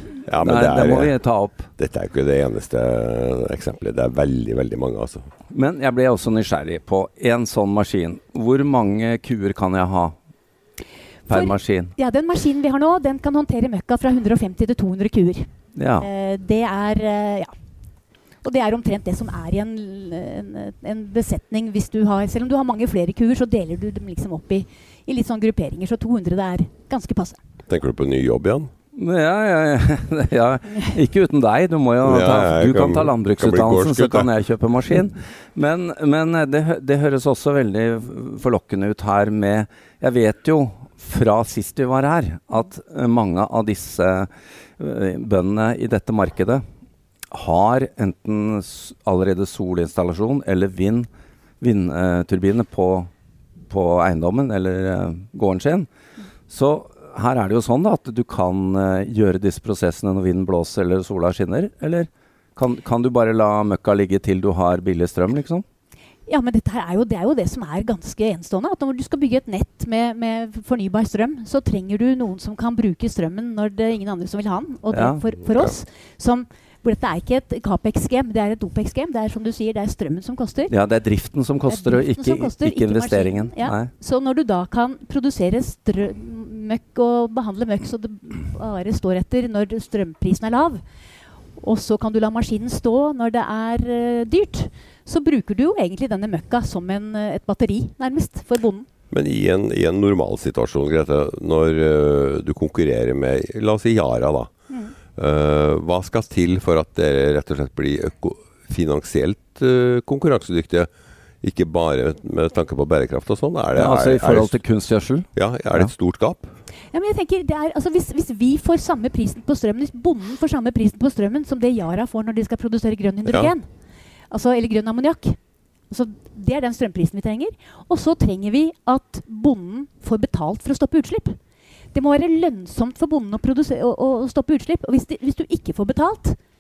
Ja, men Nei, det det er, må vi ta opp. Dette er ikke det eneste eksempelet. Det er veldig, veldig mange, altså. Men jeg ble også nysgjerrig på en sånn maskin. Hvor mange kuer kan jeg ha per For- maskin? Ja, Den maskinen vi har nå, den kan håndtere møkka fra 150 til 200 kuer. Ja. Eh, det er eh, Ja. Og det er omtrent det som er i en, en, en besetning. hvis du har, Selv om du har mange flere kuer, så deler du dem liksom opp i, i litt sånn grupperinger. Så 200 det er ganske passe. Tenker du på ny jobb igjen? Ja, ja, ja, Ikke uten deg. Du, jo ta, du kan, kan- ta landbruksutdannelsen, så kan jeg kjøpe maskin. Men, men det, det høres også veldig forlokkende ut her med Jeg vet jo fra sist vi var her, at eh, mange av disse eh, bøndene i dette markedet har enten allerede solinstallasjon eller vind, vindturbiner på, på eiendommen eller eh, gården sin. Så her er det jo sånn da, at du kan eh, gjøre disse prosessene når vinden blåser eller sola skinner. Eller kan, kan du bare la møkka ligge til du har billig strøm, liksom? Ja, men er jo, det er jo det som er ganske enestående. At når du skal bygge et nett med, med fornybar strøm, så trenger du noen som kan bruke strømmen når det er ingen andre som vil ha den. Og Ja. for, for oss som hvor dette er ikke et Capex-game, det er et Opex-game. Det er som du sier, det er strømmen som koster. Ja, det er driften som koster, og ikke, koster, ikke ikke investeringen. Ja. Så når du da kan produsere strø møkk og behandle møkk så det bare står etter når strømprisen er lav, og så kan du la maskinen stå når det er uh, dyrt, så bruker du jo egentlig denne møkka som en, eh, et batteri, nærmest, for bonden. Men i en, i en normalsituasjon, Grete, når uh, du konkurrerer med la oss si Yara, da. Mm. Uh, hva skal til for at dere rett og slett blir finansielt konkurransedyktige? Ikke bare med tanke på bærekraft og sånn. Er det, Ja, altså I forhold er, til kunstgjødsel? ja, er det et stort gap? Ja, men jeg tenker, det er, altså hvis, hvis vi får samme prisen på strømmen, hvis bonden får samme prisen på strømmen som det Yara får når de skal produsere grønn hydrogen, altså, eller grønn ammoniakk altså, Det er den strømprisen vi trenger. Og så trenger vi at bonden får betalt for å stoppe utslipp. Det må være lønnsomt for bonden å, å, å stoppe utslipp. Og hvis, de, hvis du ikke får betalt,